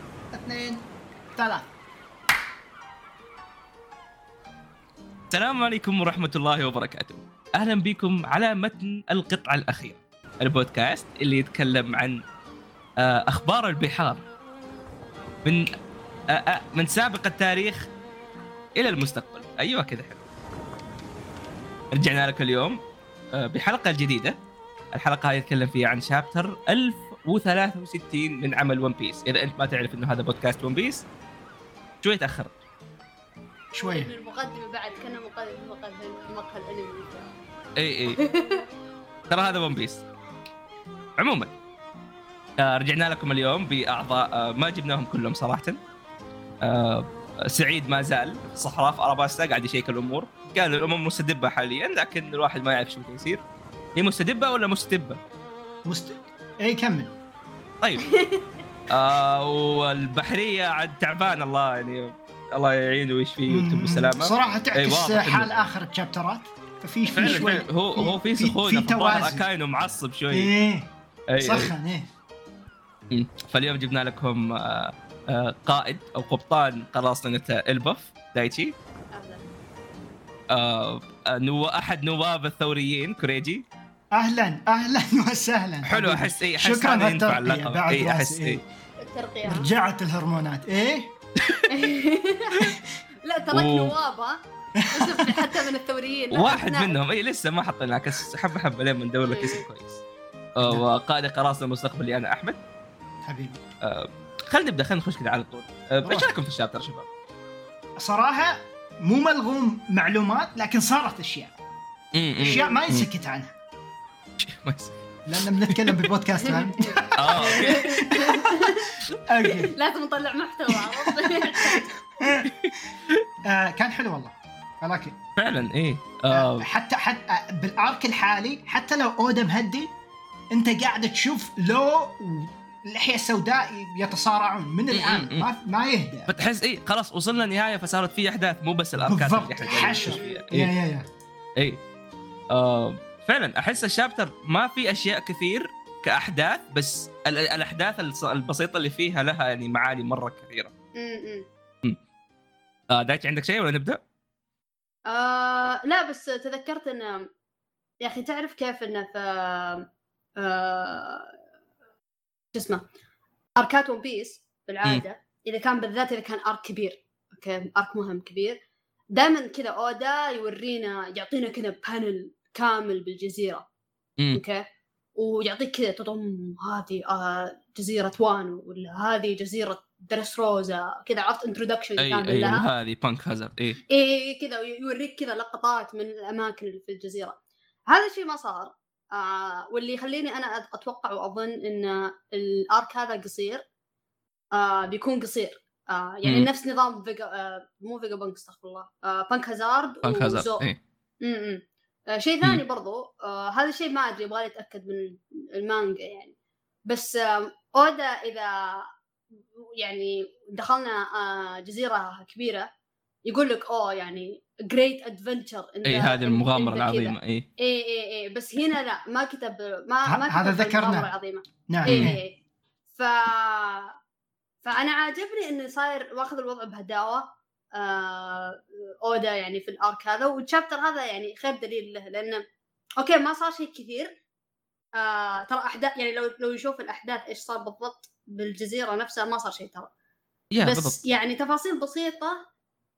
اثنين ثلاث. السلام عليكم ورحمة الله وبركاته. أهلا بكم على متن القطعة الأخيرة. البودكاست اللي يتكلم عن آه، أخبار البحار من آه، آه، من سابق التاريخ إلى المستقبل. أيوة كذا حلو رجعنا لك اليوم بحلقة جديدة. الحلقة هذه يتكلم فيها عن شابتر 1063 من عمل ون بيس إذا أنت ما تعرف أنه هذا بودكاست ون بيس شوي تأخرت شوية المقدمة بعد كنا مقدمة مقهى مقهى الأنمي. إي إي. ترى هذا ون بيس عموما آه رجعنا لكم اليوم بأعضاء آه ما جبناهم كلهم صراحة. آه سعيد ما زال في الصحراء في أراباستا قاعد يشيك الأمور. قال الأمور مستدبة حاليا لكن الواحد ما يعرف شو بده يصير. هي مستدبة ولا مستدبه؟ مست... اي كمل. طيب. آه والبحرية عاد تعبان الله يعني الله يعينه ويشفيه ويكتب بالسلامة. صراحة تعكس واضح حال آخر الشابترات ففي في شوي هو هو في سخونة في توازن. معصب شوي. إيه. أي- أي. سخن إيه. فاليوم جبنا لكم آه، آه، قائد أو قبطان قراصنة إلبف. دايتشي. آه، آه، نو أحد نواب الثوريين كوريجي. أهلا أهلا وسهلا. حلو. أحس اي أحس شكرا اللقب. بعد اي أحس إيه. اي الترقية. رجعت الهرمونات. إيه؟ لا تراك. نواب ها؟ حتى من الثوريين. واحد منهم. اي لسه ما حطينا كس حبة حبة لين ندور لك اسم كويس. آه، نعم. وقائد قراصنة المستقبلي أنا أحمد. حبيبي. خلينا نبدأ خلينا نخش كذا على طول. آه، إيش. رأيكم في الشابتر شباب؟ صراحة مو ملغوم معلومات لكن صارت أشياء. أشياء ما ينسكت عنها. ما يصير. لأن بنتكلم بالبودكاست فاهم آه أوكي. أوكي. لازم نطلع محتوى؟ آه كان حلو والله. ولكن فعلا إيه. آه. آه، حتى حتى بالآرك الحالي حتى لو اودا مهدي أنت قاعد تشوف لو واللحيه السوداء يتصارعون من الآن. ما ما يهدى فتحس إيه خلاص وصلنا نهايه فصارت في أحداث مو بس الاركات بالضبط. اللي إحنا قاعدين حشر فيها. يا إيه. يا يا. اي آه. فعلا أحس الشابتر ما في أشياء كثير كأحداث بس ال- الأحداث البسيطة اللي فيها لها يعني معاني مرة كثيرة م- م. آه دايتش عندك شيء ولا نبدأ؟ آه، لا بس تذكرت إن يا أخي تعرف كيف انه في آه، شو اسمه أركات ون بيس بالعادة إذا كان بالذات إذا كان أرك كبير أوكي أرك مهم كبير دائما كذا أودا يورينا يعطينا كذا بانل كامل بالجزيرة. مم. أوكي؟ ويعطيك كذا تضم هذه آه جزيرة وانو ولا هذه جزيرة درسروزا كذا عرفت انتروداكشن أي كامل أي لها؟ هذه بانك هازارد إي. إيه كذا يوريك كذا لقطات من الأماكن اللي في الجزيرة. هذا الشيء ما صار. آه واللي يخليني أنا أتوقع وأظن إن الأرك هذا قصير. آه بيكون قصير. آه يعني مم. نفس نظام فيجا آه مو فيجا بانك أستغفر الله. آه بانك هازارد بانك هازارد إي. شيء ثاني برضو آه هذا الشيء ما أدري يبغالي أتأكد من المانجا يعني. بس آه أودا إذا يعني دخلنا آه جزيرة كبيرة يقول لك أوه يعني جريت ادفنتشر اي هذه المغامرة العظيمة اي اي اي اي بس هنا لا ما كتب ما ما كتب هذا ذكرناه. المغامرة العظيمة. نعم اي اي اي ف فأنا عاجبني انه صاير واخذ الوضع بهداوة. آه... أودا يعني في الأرك هذا والشابتر هذا يعني خير دليل له لأنه أوكي ما صار شيء كثير. آه... ترى أحداث يعني لو لو يشوف الأحداث إيش صار بالضبط بالجزيرة نفسها ما صار شيء ترى. يا بس بالضبط. يعني تفاصيل بسيطة